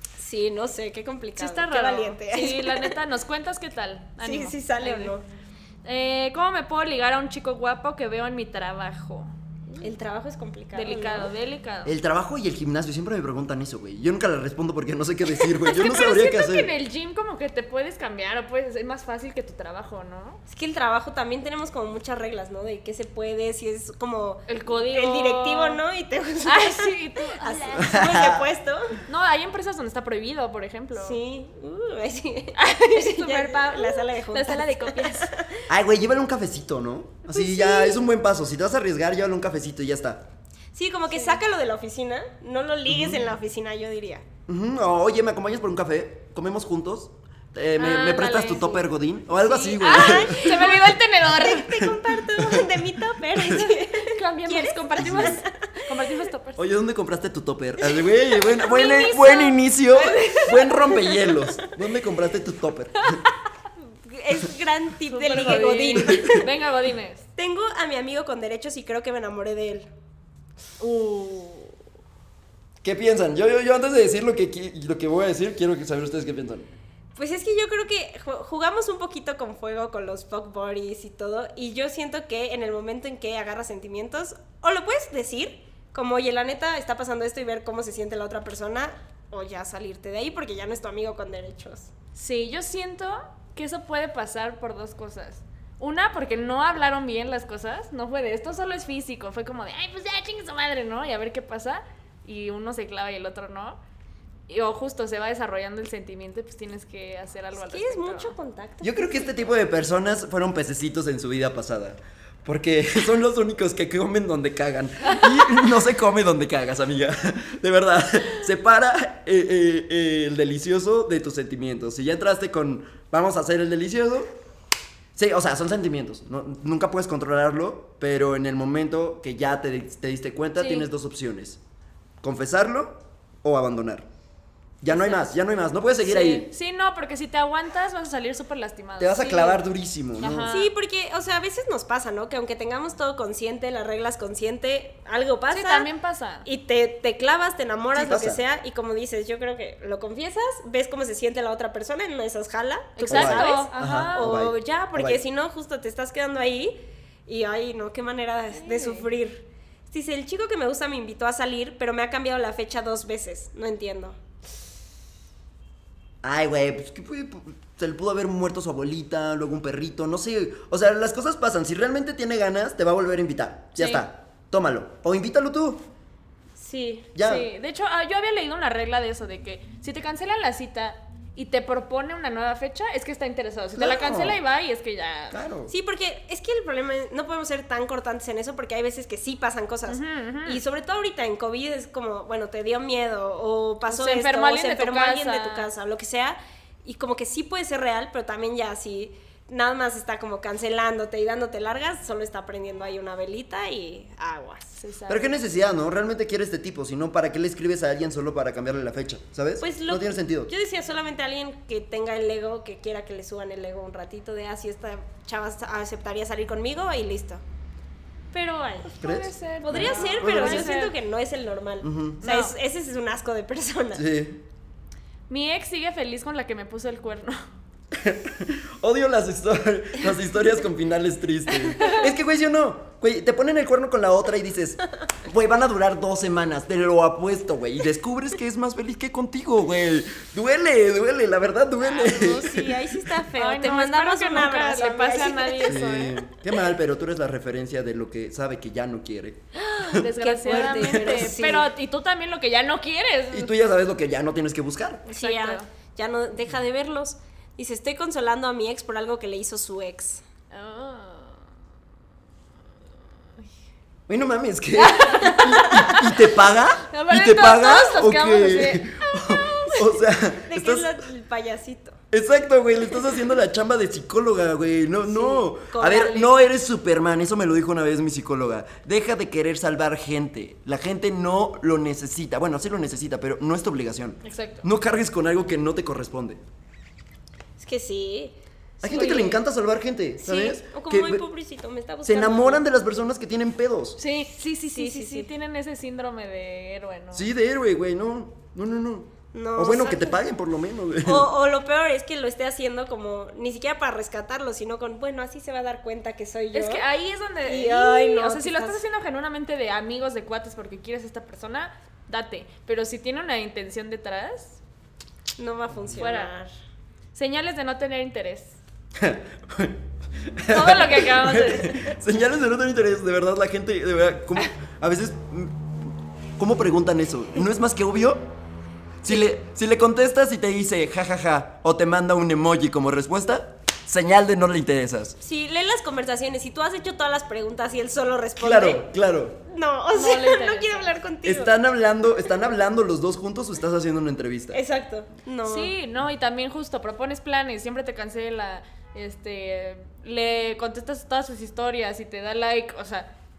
Sí, no sé, qué complicado. Sí, está Qué raro. valiente. Sí, la neta, nos cuentas qué tal. Sí, Ánimo. sí sale o Ahí. no. Eh, ¿Cómo me puedo ligar a un chico guapo que veo en mi trabajo? El trabajo es complicado. delicado, ¿no? delicado. El trabajo y el gimnasio, siempre me preguntan eso, güey. Yo nunca les respondo porque no sé qué decir, güey. Es Yo que, no pero sabría qué siento que hacer. en el gym como que te puedes cambiar o puedes, es más fácil que tu trabajo, ¿no? Es que el trabajo también tenemos como muchas reglas, ¿no? De qué se puede, si es como El código. Ah, el directivo, ¿no? Y te así, Ay, sí, y tú. súper depuesto. No, hay empresas donde está prohibido, por ejemplo. Sí. Uh, ahí sí. Super Ya, La sala de juntas. La sala de copias. Pues Ay, güey, llévale un cafecito, ¿no? Así ya, es un buen paso. Si te vas a arriesgar, llévale un cafecito y ya está. Sí, como que sácalo de la oficina, no lo ligues en la oficina, yo diría. Ujú, o, Oye, ¿me acompañas por un café? ¿Comemos juntos? Eh, ¿me, Ah, me prestas ándale, tu sí. Ah. topper, Godín? O algo así, güey. ¡Ay! Se me olvidó el tenedor. Te comparto de mi topper. Cambiamos, compartimos. Compartimos toppers. Oye, ¿dónde compraste tu topper? Así, güey, buen, buen, Inicio. buen inicio, buen rompehielos. ¿Dónde compraste tu topper? Es gran tip de Súper ligue Godín. Venga, Godines. Tengo a mi amigo con derechos y creo que me enamoré de él. ¿Qué piensan? Yo, yo, yo antes de decir lo que, qui- lo que voy a decir, quiero que saber ustedes qué piensan. Pues es que yo creo que ju- jugamos un poquito con fuego con los fuck buddies y todo. Y yo siento que en el momento en que agarras sentimientos, o lo puedes decir, como oye, la neta está pasando esto y ver cómo se siente la otra persona, o ya salirte de ahí porque ya no es tu amigo con derechos. Sí, yo siento que eso puede pasar por dos cosas. Una, porque no hablaron bien las cosas, no fue de esto, solo es físico, fue como de, ay, pues ya chingue su madre, ¿no? Y a ver qué pasa, y uno se clava y el otro no. Y, o justo se va desarrollando el sentimiento y pues tienes que hacer algo Es al que es respecto. mucho contacto. Yo creo que este tipo de personas fueron pececitos en su vida pasada. Porque son los únicos que comen donde cagan. Y no se come donde cagas, amiga. De verdad. Separa eh, eh, eh, el delicioso de tus sentimientos. Si ya entraste con vamos a hacer el delicioso. Sí, o sea, son sentimientos. no- nunca puedes controlarlo. Pero en el momento que ya te, te diste cuenta, Sí. tienes dos opciones: confesarlo o abandonar. Ya no hay más, ya no hay más. No puedes seguir sí. ahí. Sí, no, porque si te aguantas vas a salir súper lastimado. Te vas a Sí. clavar durísimo, ¿no? Ajá. Sí, porque, o sea, a veces nos pasa, ¿no? Que aunque tengamos todo consciente, las reglas consciente, algo pasa. Sí, también pasa. Y te, te clavas, te enamoras, Sí, lo que pasa. sea, y como dices, yo creo que lo confiesas, ves cómo se siente la otra persona, en una de esas jala, tú Exacto. sabes, Ajá. O o bye. ya, O bye. porque si no, justo te estás quedando ahí, y ay, no, qué manera de, de sufrir. Dice, el chico que me gusta me invitó a salir, pero me ha cambiado la fecha dos veces, no entiendo. Ay, güey, pues que puede- se le pudo haber muerto su abuelita, luego un perrito, no sé. O sea, las cosas pasan. Si realmente tiene ganas, te va a volver a invitar. Ya Sí. está. Tómalo. O invítalo tú. Sí. Ya. Sí, de hecho, ah, yo había leído una regla de eso, de que si te cancelan la cita y te propone una nueva fecha, es que está interesado. Si te la Claro. cancela y va, y es que ya... Claro. Sí, porque es que el problema es, no podemos ser tan cortantes en eso porque hay veces que sí pasan cosas. Y sobre todo ahorita en COVID es como, bueno, te dio miedo o pasó Se esto, enfermó o alguien se de tu enfermó alguien de casa. tu casa, lo que sea. Y como que sí puede ser real, pero también ya si nada más está como cancelándote y dándote largas, solo está prendiendo ahí una velita y aguas. Se sabe. Pero qué necesidad, ¿no? Realmente quiere este tipo. Si no, ¿para qué le escribes a alguien solo para cambiarle la fecha? ¿Sabes? Pues lo- no tiene sentido. Yo decía solamente a alguien que tenga el ego, que quiera que le suban el ego un ratito de así esta chava aceptaría salir conmigo y listo. Pero ay. ¿Crees? Puede ser. Podría pero- ser, Podría pero ser. yo siento que no es el normal. Ujú. O sea, No. es- ese es un asco de persona. Sí. Mi ex sigue feliz con la que me puso el cuerno. Odio las, histor- las historias con finales tristes. Es que, güey, yo no. Güey, te ponen el cuerno con la otra y dices, güey, van a durar dos semanas, te lo apuesto, güey. Y descubres que es más feliz que contigo, güey. Duele, duele, la verdad duele. No, sí, ahí sí está feo. Ay, Te no, mandamos espero que un nunca abrazo. le amiga. pase a Sí. nadie eso, Sí. ¿eh? Qué mal, pero tú eres la referencia de lo que sabe que ya no quiere. Desgraciadamente. fuerte, pero, pero sí. y tú también lo que ya no quieres. Y tú ya sabes lo que ya no tienes que buscar. Sí, ya, Exacto. ya no deja de verlos. Dice, estoy consolando a mi ex por algo que le hizo su ex. Ah. Güey, no mames, ¿qué? ¿Y, y- y te paga? Aparte, ¿Y te to- pagas? todos nos ¿O quedamos "Ah, qué? O sea, ¿De qué estás- es la- el payasito? Exacto, güey, le estás haciendo la chamba de psicóloga, güey. No, no. A cobrarle. ver, no eres Superman, eso me lo dijo una vez mi psicóloga. Deja de querer salvar gente. La gente no lo necesita. Bueno, sí lo necesita, pero no es tu obligación. Exacto. No cargues con algo que no te corresponde. Es que sí. Hay gente que le encanta salvar gente, ¿sabes? Sí, o como Que muy ve- pobrecito, me está buscando. se enamoran de las personas que tienen pedos. Sí, sí, sí, sí, sí, sí, sí, sí. Tienen ese síndrome de héroe, ¿no? Sí, de héroe, güey, no. No, no, no. No, o bueno, exacto. que te paguen por lo menos, güey. O, o lo peor es que lo esté haciendo como, ni siquiera para rescatarlo, sino con, bueno, así se va a dar cuenta que soy yo. Es que ahí es donde. Y, ay, y, no, o sea, que si lo estás estás- haciendo genuinamente de amigos, de cuates, porque quieres a esta persona, date. Pero si tiene una intención detrás, No va a funcionar. señales de no tener interés. Todo lo que acabamos de decir. Señales de no tener interés, de verdad, la gente, de verdad, ¿cómo- a veces, mm, ¿cómo preguntan eso? ¿No es más que obvio? Si le, si le contestas y te dice jajaja o te manda un emoji como respuesta, señal de no le interesas. Sí, lee las conversaciones. Si tú has hecho todas las preguntas y él solo responde. Claro, claro. No, o sea, no, interesa. quiero hablar contigo. ¿Están hablando, ¿Están hablando los dos juntos o estás haciendo una entrevista? Exacto. No. Sí, no, y también justo propones planes, siempre te cancela, este, le contestas todas sus historias y te da like, o sea,